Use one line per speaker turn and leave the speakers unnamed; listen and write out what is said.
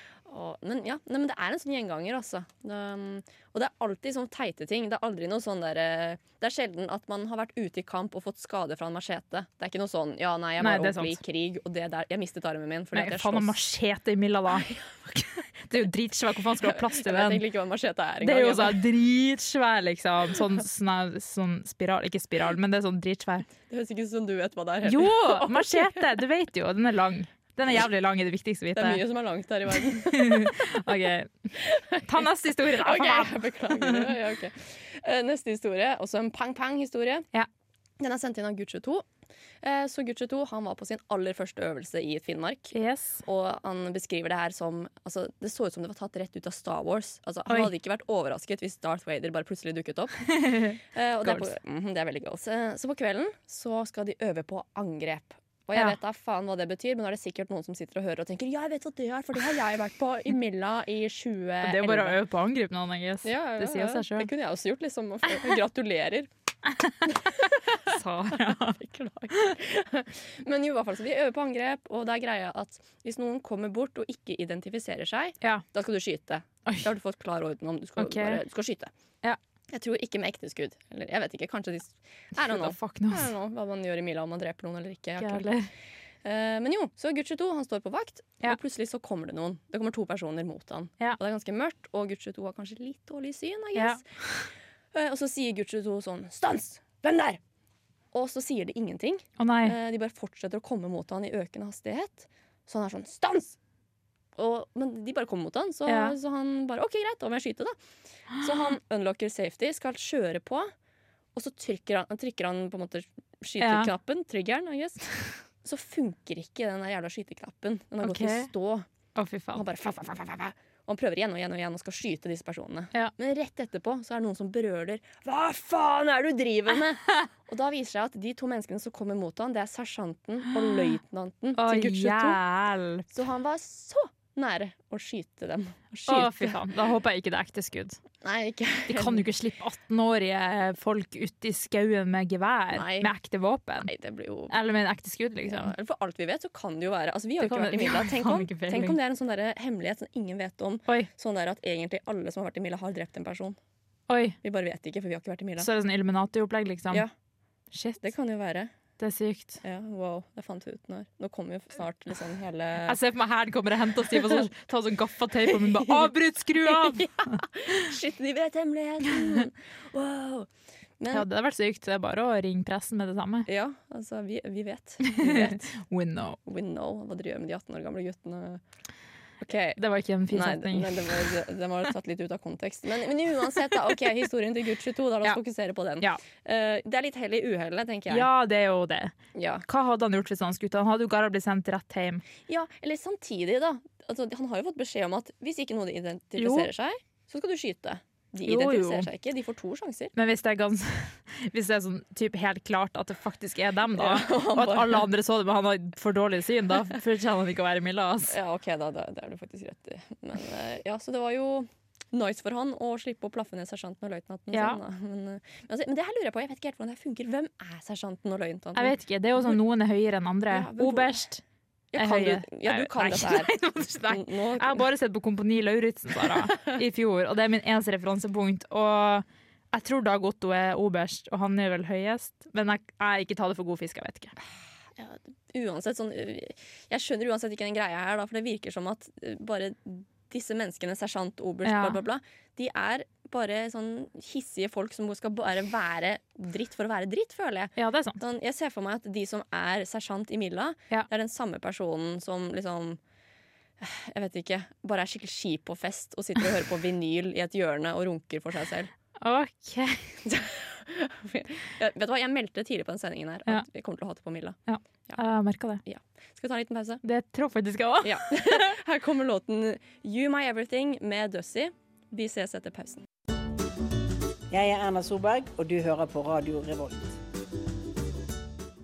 Og, men ja, nei, men det er en sånn gjenganger, altså. Um, og det er alltid sånne teite ting. Det er aldri noe sånn der, eh, Det er sjelden at man har vært ute i kamp og fått skade fra en machete. Det er ikke noe sånn 'ja, nei, jeg
Nei,
var
det er
ordentlig i krig, og det der, jeg mistet armen min fordi
Nei,
at jeg
faen
slåss'.
en machete i Milla, da. Det er jo dritsvær. Hvor faen skal du ha plass
Jeg
til
vet
den?
egentlig ikke hva en machete er
Det er jo
engang.
sånn dritsvær, liksom. Sånn, sånn, sånn spiral Ikke spiral, men det er sånn dritsvær.
Det høres ikke ut som du vet hva det er. heller.
Jo, machete! Du vet jo, den er lang. Den er jævlig lang, er det viktigste å
Det er
vite.
mye som er langt her i verden.
Ok, Ta neste historie, da.
Ok,
faen.
jeg beklager. Ja, ja, ok. Eh, Neste historie, også en pang-pang-historie.
Ja.
Den er sendt inn av Gucci 2. Eh, Så Gucci 2 han var på sin aller første øvelse i Finnmark.
Yes.
Og han beskriver det her som altså, Det så ut som det var tatt rett ut av Star Wars. Altså, han
Oi.
hadde ikke vært overrasket hvis Darth Vader bare plutselig dukket opp. Eh, og det, er på, Mhm, det er veldig goals. Eh, Så på kvelden så skal de øve på angrep. Og jeg
Ja.
vet da faen hva det betyr, men nå er det sikkert noen som sitter og hører og tenker Ja, jeg vet hva det er, for det har jeg vært på i Milla i 2011.
Det er jo bare å øve på å angripe noen, I guess.
Eh, Ja, ja,
Det sier
ja.
seg sjøl.
Det kunne jeg også gjort. Liksom. og f- Gratulerer.
Sara.
Beklager. Men jo, i hvert fall, så de øver på angrep, og det er greia at hvis noen kommer bort og ikke identifiserer seg,
Ja.
da skal du skyte.
Oi.
Da har du fått klar orden om du skal,
Ok.
bare, du skal skyte.
Ja.
Jeg tror ikke med ekte skudd. Eller jeg vet ikke, kanskje de I don't know.
Fuck nå,
I don't
ass.
know hva man gjør i mila, om man dreper noen eller ikke. Jeg har ikke-
Jævlig.
Eh, Men jo, så Gucci 2 han står på vakt,
Ja.
og plutselig så kommer det noen. Det kommer to personer mot han.
Ja.
Og det er ganske mørkt, og Gucci 2 har kanskje litt dårlig syn. I
Ja.
guess. Eh, Og så sier Gucci 2 sånn Stans! Hvem der? Og så sier de ingenting.
Å nei.
Eh, De bare fortsetter å komme mot han i økende hastighet. Så han er sånn Stans! Og, men de bare kommer mot han, så,
Ja.
så han bare OK, greit, da må jeg skyte, da. Så han unlocker safety, skal kjøre på, og så trykker han, trykker han på en måte skyteknappen, triggeren, I guess. Så funker ikke den der jævla skyteknappen. Den har gått i
Ok.
stå.
Å, fy
Og
faen.
han bare fa, fa, fa, fa, fa, fa. Og han prøver igjen og igjen og igjen og skal skyte disse personene.
Ja.
Men rett etterpå så er det noen som brøler 'Hva faen er det du driver med?' og da viser det seg at de to menneskene som kommer mot han, det er sersjanten og løytnanten
Å,
til Gucci 2.
hjelp.
Så han var så nære å skyte dem. Å
Å,
skyte.
fy faen. Da håper jeg ikke det er ekte skudd.
Nei, ikke
De kan jo ikke slippe 18-årige folk ut i skauen med gevær,
Nei.
med ekte våpen.
Nei, det blir jo
Eller med en ekte skudd,
ja,
liksom.
eller For alt vi vet, så kan det jo være Altså, vi har jo ikke vært i
Det kan være-
Milla.
vi har
Tenk
faen
om,
ikke peiling.
tenk om det er en sånn der hemmelighet som ingen vet om.
Oi,
Sånn der at egentlig alle som har vært i Milla, har drept en person.
Oi,
Vi bare vet ikke, for vi har ikke vært i Mila.
så er det sånn Illuminati-opplegg, liksom?
Ja.
Shit,
Det kan jo være.
det er sykt.
Ja, wow, det fant vi ut når. Nå kommer jo snart liksom hele
Jeg ser for meg hæren kommer og henter Stiv og sånn, tar sånn gaffateip og bare 'avbryt, skru av!'
Shit, de vet hemmeligheten! Wow.
Ja,
Men
det hadde vært sykt. Det er bare å ringe pressen med det samme.
ja, altså, vi, vi vet. Vi vet.
We know.
We know hva dere gjør med de 18 år gamle guttene. OK.
Det var ikke en fin
Nei,
setning.
men det var, den var tatt litt ut av kontekst. Men, men uansett, da. OK, historien til Gucci 2. Da la oss
Ja.
fokusere på den.
Ja.
Eh, det er litt hell i uhellet, tenker jeg.
Ja, det er jo det.
Ja.
Hva hadde han gjort hvis han skulle? Han hadde jo garantert blitt sendt rett hjem.
Ja, eller samtidig, da. Altså, han har jo fått beskjed om at hvis ikke noen identifiserer seg, så skal du skyte. De
Jo, jo.
identifiserer seg ikke, de får to sjanser.
Men hvis det er, gans hvis det er sånn, typ, helt klart at det faktisk er dem, da,
Ja, han
og at
bare-
alle andre så det, men han har for dårlig syn, da fortjener han ikke å være Milla. ass.
Ja, OK, da, da, det er du faktisk rett i. Men eh, ja, så det var jo nice for han å slippe å plaffe ned sersjanten og løytnanten. og
Ja.
sånn, da. Men, eh, men, altså, men det her lurer jeg på, jeg vet ikke helt hvordan det her funker. Hvem er sersjanten og løytnanten?
Jeg vet ikke, det er jo sånn noen er høyere enn andre.
Ja, men hvor-
Oberst
Ja,
er
kan
høye.
du, ja, du kan
Nei,
dette her. Mm.
Nei, nei, nei.
Nå,
Jeg har bare sett på Kompani Lauritzen Sara, i fjor, og det er min eneste referansepunkt. Og jeg tror Dag Otto er oberst, og han er vel høyest. Men jeg, jeg ikke tar det for god fisk, jeg vet ikke.
uansett sånn øh, Jeg skjønner uansett ikke den greia her, da, for det virker som at øh, bare disse menneskene, sersjant, oberst,
Ja.
bla, bla, bla, de er bare sånn hissige folk som skal bare være dritt for å være dritt, føler jeg.
Ja, det er sant.
Sånn, jeg ser for meg at de som er sersjant i Milla,
Ja.
det er den samme personen som liksom jeg vet ikke, bare er skikkelig skip på fest og sitter og hører på vinyl i et hjørne og runker for seg selv.
OK.
Jeg, vet du hva, jeg meldte tidlig på den sendingen her at vi kommer til å hate på Milla.
Jeg merka det.
Skal vi ta en liten pause?
Det tror jeg faktisk jeg òg.
Ja. Her kommer låten You My Everything med Dussy. Vi ses etter pausen.
Jeg er Erna Solberg, og du hører på Radio Revolt.